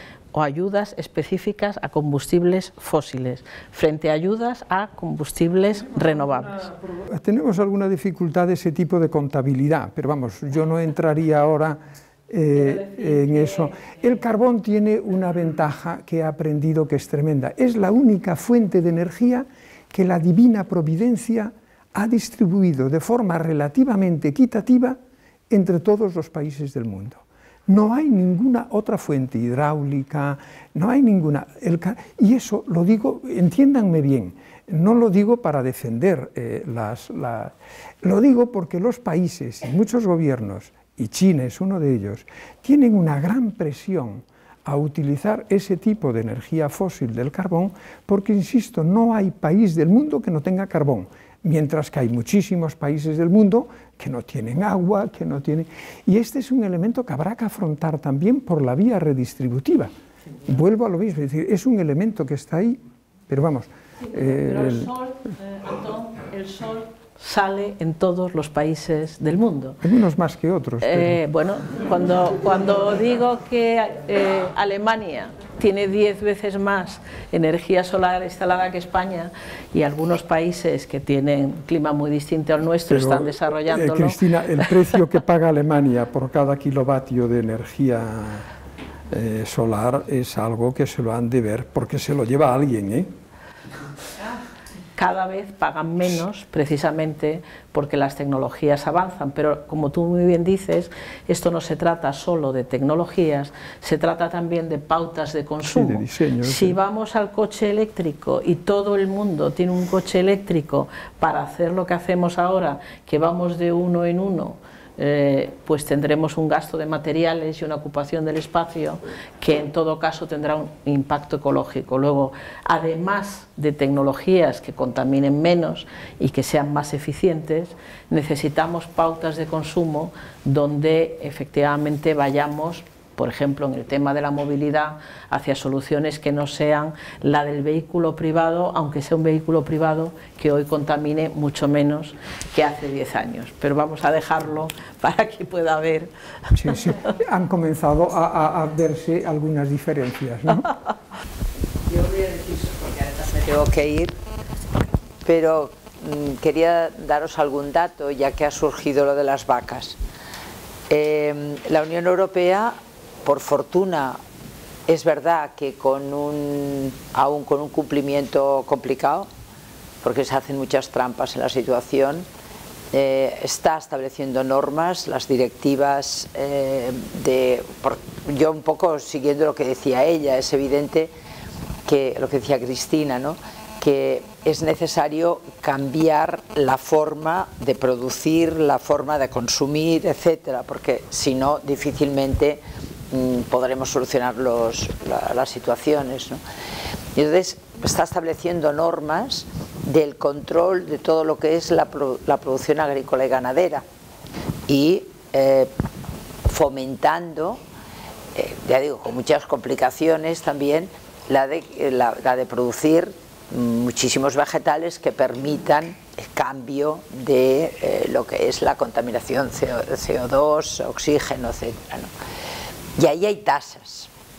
o ayudas específicas a combustibles fósiles, frente a ayudas a combustibles renovables. Tenemos alguna dificultad de ese tipo de contabilidad, pero vamos, yo no entraría ahora eh, en eso. El carbón tiene una ventaja que he aprendido que es tremenda. Es la única fuente de energía que la divina providencia ha distribuido de forma relativamente equitativa entre todos los países del mundo. No hay ninguna otra fuente hidráulica, no hay ninguna... y eso lo digo, entiéndanme bien, no lo digo para defender eh, las, Lo digo porque los países y muchos gobiernos, y China es uno de ellos, tienen una gran presión a utilizar ese tipo de energía fósil del carbón, porque, insisto, no hay país del mundo que no tenga carbón, mientras que hay muchísimos países del mundo que no tienen agua, que no tienen... Y este es un elemento que habrá que afrontar también por la vía redistributiva. Vuelvo a lo mismo, es decir, es un elemento que está ahí, pero vamos... Eh, el, sol, eh, el sol sale en todos los países del mundo. En unos más que otros. Eh, bueno, cuando, cuando digo que eh, Alemania tiene 10 veces más energía solar instalada que España y algunos países que tienen clima muy distinto al nuestro están desarrollándolo. Eh, Cristina, el precio que paga Alemania por cada kilovatio de energía solar es algo que se lo han de ver porque se lo lleva alguien, ¿eh? Cada vez pagan menos precisamente porque las tecnologías avanzan, pero como tú muy bien dices, esto no se trata solo de tecnologías, se trata también de pautas de consumo. si vamos al coche eléctrico y todo el mundo tiene un coche eléctrico para hacer lo que hacemos ahora, que vamos de uno en uno, eh, pues tendremos un gasto de materiales y una ocupación del espacio que en todo caso tendrá un impacto ecológico. Luego, además de tecnologías que contaminen menos y que sean más eficientes, necesitamos pautas de consumo donde efectivamente vayamos por ejemplo, en el tema de la movilidad, hacia soluciones que no sean la del vehículo privado, aunque sea un vehículo privado que hoy contamine mucho menos que hace 10 años. Pero vamos a dejarlo para que pueda ver. Sí, sí. Han comenzado a, verse algunas diferencias, ¿no? Yo voy a decir, porque ahora me tengo que ir, pero mm, quería daros algún dato, ya que ha surgido lo de las vacas. Eh, la Unión Europea por fortuna es verdad que con un, aún con un cumplimiento complicado, porque se hacen muchas trampas en la situación, eh, está estableciendo normas, las directivas eh, de... yo un poco siguiendo lo que decía ella, es evidente que lo que decía Cristina, ¿no? que es necesario cambiar la forma de producir, la forma de consumir, etcétera, porque si no difícilmente podremos solucionar los, las situaciones. Entonces está estableciendo normas del control de todo lo que es la, producción agrícola y ganadera y eh, fomentando, eh, ya digo, con muchas complicaciones también, la de, la, de producir muchísimos vegetales que permitan el cambio de eh, lo que es la contaminación CO2, oxígeno, etc. Y ahí hay tasas.